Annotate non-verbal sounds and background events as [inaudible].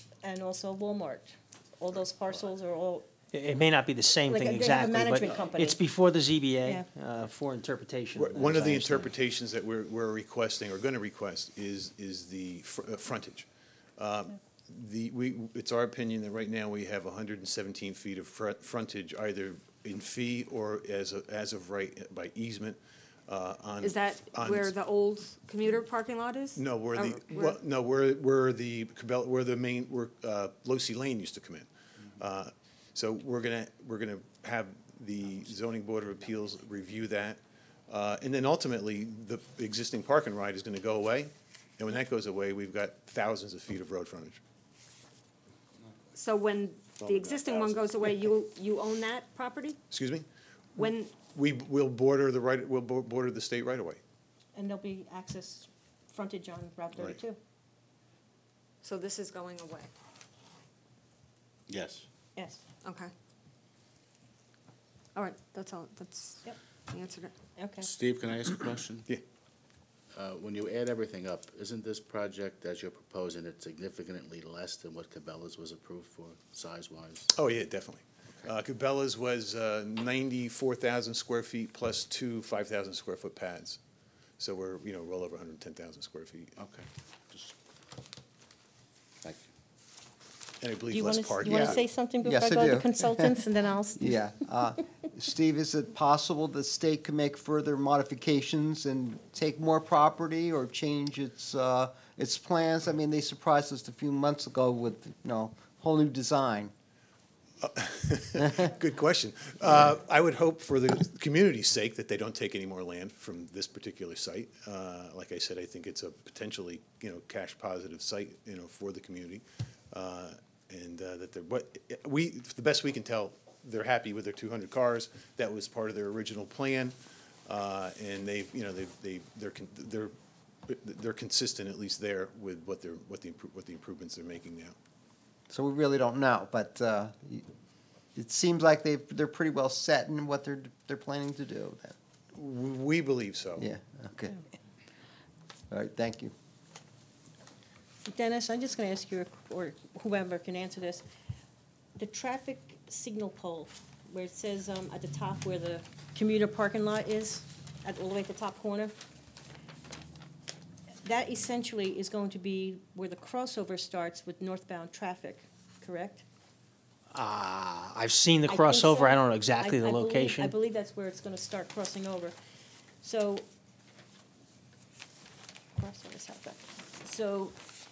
and also Walmart. All those parcels are all, It it may not be the same Like, thing they have a exactly, management but company. it's before the ZBA uh, for interpretation. Right, One as of I the understand it. interpretations that we're, we're requesting, or going to request, is, is the fr- uh, frontage. Uh, The, we, it's our opinion that right now we have hundred and seventeen feet of front, frontage, either in fee or as, a- as of right by easement, uh, on. Is that on- where the old commuter parking lot is? No, where Or the, e, well, no, where, where the Cabela, where the main, where, uh, Losi Lane used to come in. Uh, So we're gonna, we're gonna have the zoning board of appeals review that. Uh, and then ultimately, the existing park and ride is gonna go away. And when that goes away, we've got thousands of feet of road frontage. So when Well, the existing one goes away, [laughs] you, you own that property? Excuse me? When, We will border the right, we'll bo- border the state right away. and there'll be access frontage on Route Right. 32. so this is going away, Yes. Yes, okay. All right, that's all, that's, Yep. I answered it. okay. Steve, can I ask a question? Yeah. Uh, When you add everything up, isn't this project, as you're proposing, it significantly less than what Cabela's was approved for, size-wise? Oh, yeah, definitely. Uh, Cabela's was uh, 94,000 square feet plus two 5,000 square foot pads. So we're, you know, well over 110,000 square feet. Okay. just- Thank you. And I Do believe you want less to, you parking. want to Yeah. say something before I Yes, I go to do. consultants and then [laughs] I'll? Yeah. uh, Steve, is it possible the state can make further modifications and take more property or change its, uh, its plans? I mean, they surprised us a few months ago with, you know, whole new design. Good question. Uh, I would hope for the community's sake that they don't take any more land from this particular site. Uh, Like I said, I think it's a potentially, you know, cash positive site, you know, for the community. Uh, And uh, that they're, what, we, the best we can tell, they're happy with their two hundred cars. That was part of their original plan. Uh, And they've, you know, they've, they, they're, con- they're, they're consistent, at least there, with what they're, what the, impro- what the improvements they're making now. So we really don't know, but uh, it seems like they, they're pretty well set in what they're, they're planning to do. then. W- We believe so. Yeah, okay. All right, thank you. Dennis, I'm just going to ask you, or whoever can answer this. The traffic signal pole, where it says um, at the top where the commuter parking lot is, at, all the way at the top corner, that essentially is going to be where the crossover starts with northbound traffic, correct? Ah, I've seen the I think so. crossover, I don't know exactly I- the I believe- I location. believe that's where it's gonna start crossing over. So, crossover is out back. So